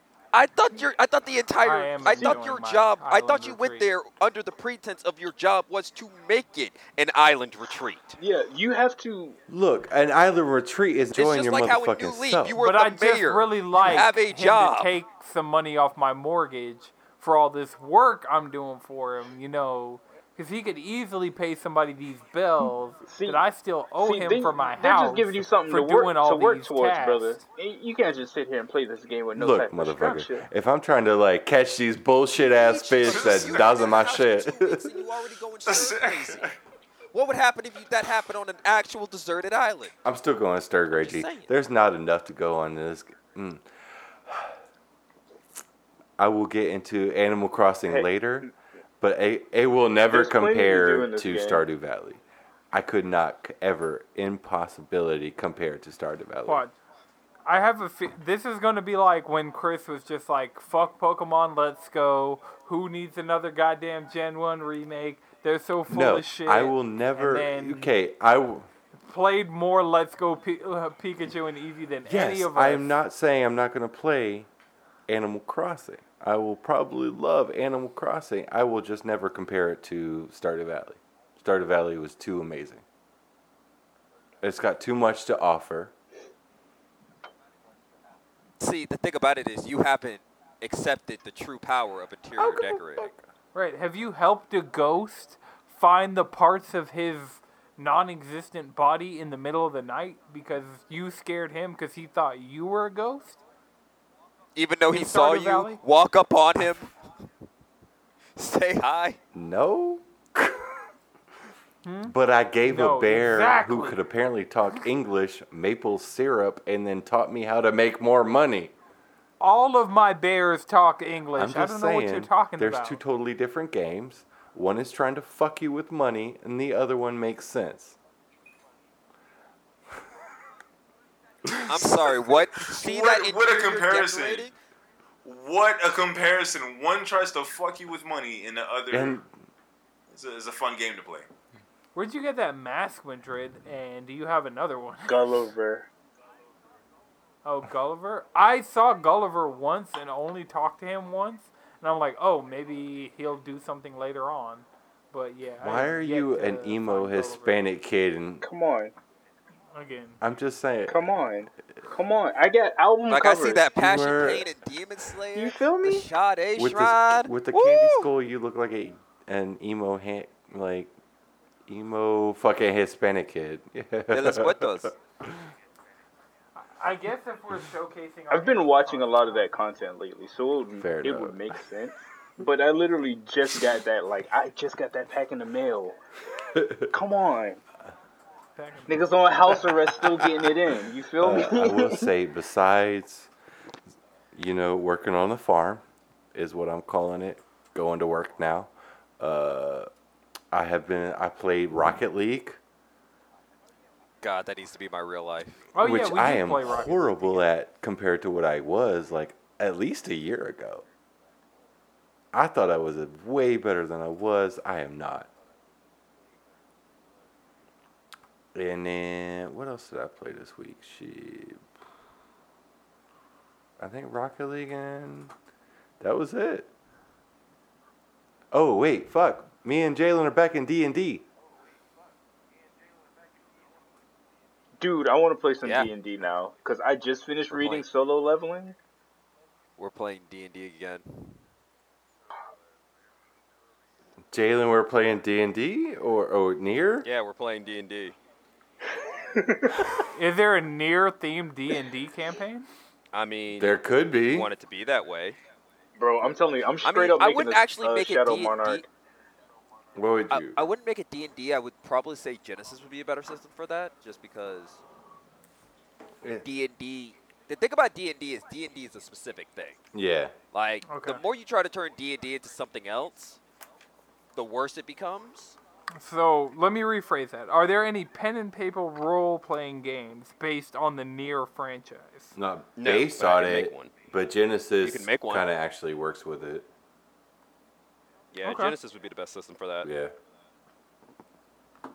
I thought your I thought the entire am I, thought your job I thought island you went there under the pretense of your job was to make it an island retreat. Yeah, you have to. Look, an island retreat is It's enjoying just your like how in motherfucking New League self. you were but the I just mayor. really You like have a him job. to take some money off my mortgage for all this work I'm doing for him. You know, because he could easily pay somebody these bills See- that I still owe See, him they, for my they're house. just giving you something for to work doing all to work these towards, tasks. brother. You you can't just sit here and play this game with no Look, type motherfucker, structure. if I'm trying to like catch these bullshit ass fish that's You dodging my haven't been in the shit, house for two weeks and you already going stir crazy. What would happen if you, that happened on an actual deserted island? I'm still going to stir crazy. saying. There's not enough to go on this. Mm. I will get into Animal Crossing Hey. later, but it, it will never There's to compare to. Stardew Valley. I could not ever, in possibility, compare to Stardew Valley. What? I have a. Fe- this is going to be like when Chris was just like, "Fuck Pokemon, let's go." Who needs another goddamn Gen One remake? They're so full No, of shit. I will never. Okay, I will. played more Let's Go P- uh, Pikachu and Eevee than any of us. I am not saying I'm not going to play Animal Crossing. I will probably love Animal Crossing. I will just never compare it to Stardew Valley. Stardew Valley was too amazing. It's got too much to offer. See, the thing about it is you haven't accepted the true power of interior decorating. Right. Have you helped a ghost find the parts of his non-existent body in the middle of the night because you scared him because he thought you were a ghost? Even though he In saw Stardew you Valley? walk up on him, say hi. No. But I gave No, a bear exactly. who could apparently talk English maple syrup and then taught me how to make more money. All of my bears talk English. I'm just I don't know saying, what you're talking about. there's about. two totally different games. One is trying to fuck you with money, and the other one makes sense. I'm sorry, what? See What- that what a comparison. decorating? What a comparison! One tries to fuck you with money, and the other And is a, is a fun game to play. Where'd you get that mask, Madrid? And do you have another one? Gulliver. Oh, Gulliver? I saw Gulliver once and only talked to him once. And I'm like, oh, maybe he'll do something later on. But yeah. Why are you an find emo Gulliver. Hispanic kid? And Come on, Again. I'm just saying. come on, come on. I got album Like I covers. see that Passion were- Pain and Demon Slayer. You feel me? The Sade with Shrine. the with the Woo! candy school, you look like a an emo ha- like emo fucking Hispanic kid. De los Puertos. I guess if we're showcasing. I've been watching a lot of that content lately, so it would, Fair it enough. would make sense. But I literally just got that. Like I just got that pack in the mail. Come on, niggas on house arrest still getting it in. You feel Uh, me? I will say, besides, you know, working on the farm, is what I'm calling it. Going to work now. Uh, I have been. I played Rocket League, God, that needs to be my real life. Oh which yeah, we I am play Rocket. horrible at compared to what I was like at least a year ago. I thought I was way better than I was. I am not. And then what else did I play this week? She, I think Rocket League and that was it. Oh wait, fuck! Me and Jalen are back in D and D. Dude, I want to play some D and D now because I just finished We're reading playing. Solo Leveling. We're playing D and D again. Jalen, we're playing D and D or or near. Yeah, we're playing D and D. Is there a NieR themed D and D campaign? I mean, There could be. you want it to be that way. Bro, I'm telling you, I'm I straight mean, up I wouldn't a, actually a make it Shadow D&D. Monarch. What would I, you? I wouldn't make it D and D. I would probably say Genesys would be a better system for that, just because D and D. The thing about D and D is D and D is a specific thing. yeah. Like Okay. the more you try to turn D and D into something else, the worse it becomes. So let me rephrase that. Are there any pen and paper role playing games based on the NieR franchise? Not No, based but on can make it, one. but Genesys You can make one. kind of actually works with it. Yeah, Okay. Genesys would be the best system for that. Yeah.